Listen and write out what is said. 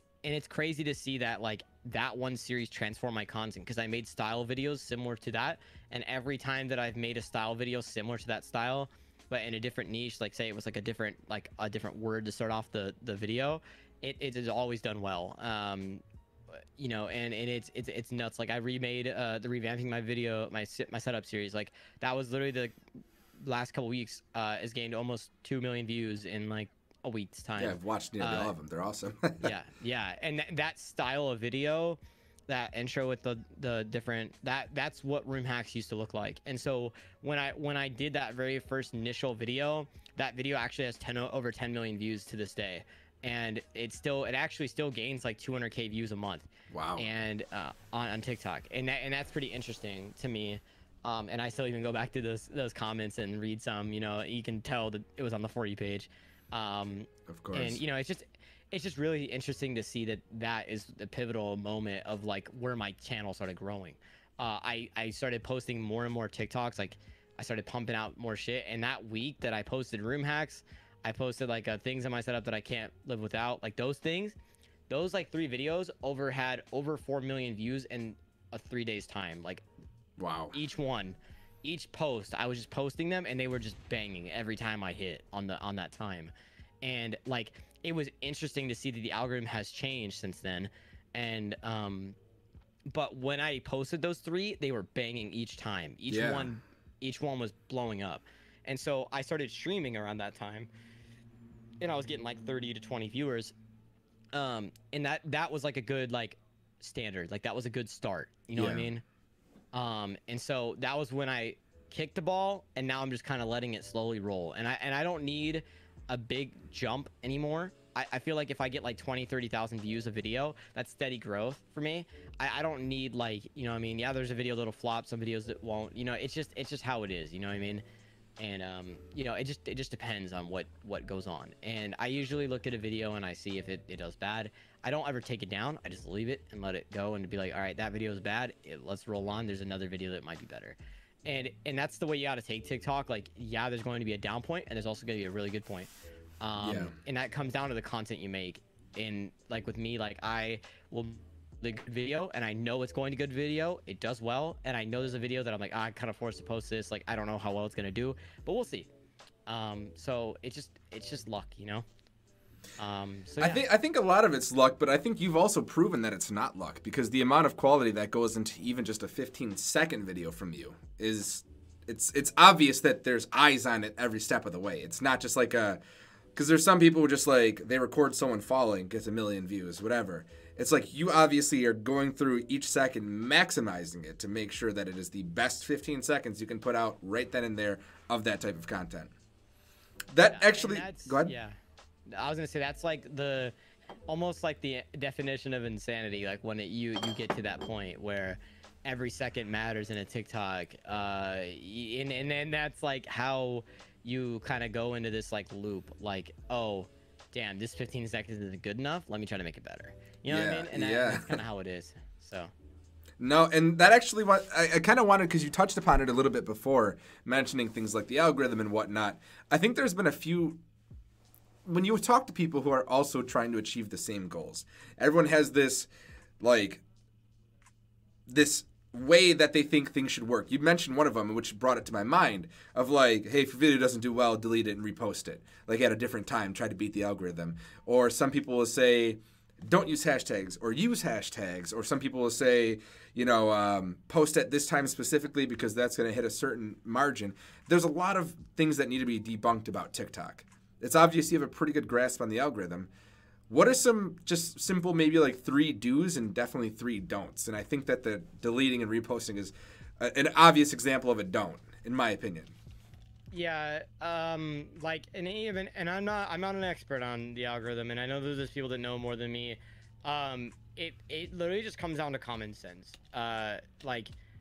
and it's crazy to see that like that one series transform my content because I made style videos similar to that, and every time that I've made a style video similar to that style, but in a different niche, like say it was like a different like a different word to start off the the video, it it has always done well. Um, you know, and, and it's it's it's nuts. Like I remade uh the revamping my video my my setup series. Like that was literally the last couple weeks uh has gained almost two million views in like a week's time Yeah, I've watched nearly Uh, all of them. They're awesome. yeah, yeah, and th- that style of video, that intro with the the different that that's what room hacks used to look like. And so when I when I did that very first initial video, that video actually has 10 o- over 10 million views to this day, and it still it actually still gains like 200k views a month wow. and uh, on, on TikTok, and that, and that's pretty interesting to me. Um, and I still even go back to those those comments and read some. You know, you can tell that it was on the For You page. Um, of course. and you know, it's just it's just really interesting to see that that is the pivotal moment of like where my channel started growing. Uh, I I started posting more and more TikToks. Like I started pumping out more shit. And that week that I posted room hacks, I posted like uh, things in my setup that I can't live without. Like those things, those like three videos over had over four million views in a three days time. Like wow. each one each post i was just posting them and they were just banging every time i hit on the on that time. And like it was interesting to see that the algorithm has changed since then. And um but when i posted those three they were banging each time. Each Yeah. one each one was blowing up. And so i started streaming around that time and i was getting like 30 to 20 viewers. Um and that that was like a good like standard. Like that was a good start. You know what i mean um, and so that was when I kicked the ball, and now I'm just kind of letting it slowly roll. And I and I don't need a big jump anymore. I, I feel like if I get like 20, 30,000 views a video, that's steady growth for me. I, I don't need like, you know what I mean? Yeah, there's a video that'll flop, some videos that won't. You know, it's just it's just how it is, you know what I mean? And um, you know, it just it just depends on what what goes on. And I usually look at a video and I see if it, it does bad. I don't ever take it down. I just leave it and let it go and be like, all right, that video is bad. It, let's roll on. There's another video that might be better. And and that's the way you got to take TikTok. Like, yeah, there's going to be a down point and there's also going to be a really good point. Um, Yeah. And that comes down to the content you make. And like with me, like I will the video and I know it's going to good video. It does well, and I know there's a video that I'm like, ah, I kind of forced to post this. Like I don't know how well it's gonna do, but we'll see. Um, so it's just it's just luck, you know. Um, so I think I think a lot of it's luck, but I think you've also proven that it's not luck because the amount of quality that goes into even just a 15 second video from you is it's it's obvious that there's eyes on it every step of the way. It's not just like a because there's some people who just like they record someone falling gets a million views, whatever. It's like you obviously are going through each second, maximizing it to make sure that it is the best 15 seconds you can put out right then and there of that type of content. That Yeah, actually, go ahead. Yeah, I was gonna say that's like the almost like the definition of insanity. Like when it, you you get to that point where every second matters in a TikTok, uh, and and then that's like how you kind of go into this like loop. Like, oh, damn, this 15 seconds isn't good enough. Let me try to make it better. You know what I mean? And that, yeah. that's kind of how it is. So. No, and that actually, I, I kind of wanted because you touched upon it a little bit before, mentioning things like the algorithm and whatnot. I think there's been a few. When you talk to people who are also trying to achieve the same goals, everyone has this, like, this way that they think things should work. You mentioned one of them, which brought it to my mind of like, hey, if a video doesn't do well, delete it and repost it, like at a different time, try to beat the algorithm. Or some people will say, don't use hashtags or use hashtags. Or some people will say, you know, um, post at this time specifically because that's going to hit a certain margin. There's a lot of things that need to be debunked about TikTok. It's obvious you have a pretty good grasp on the algorithm. What are some just simple, maybe like three do's and definitely three don'ts? And I think that the deleting and reposting is a, an obvious example of a don't, in my opinion. Yeah, um, like in any event, and I'm not, I'm not an expert on the algorithm, and I know there's people that know more than me. Um, it, it literally just comes down to common sense. Uh, like,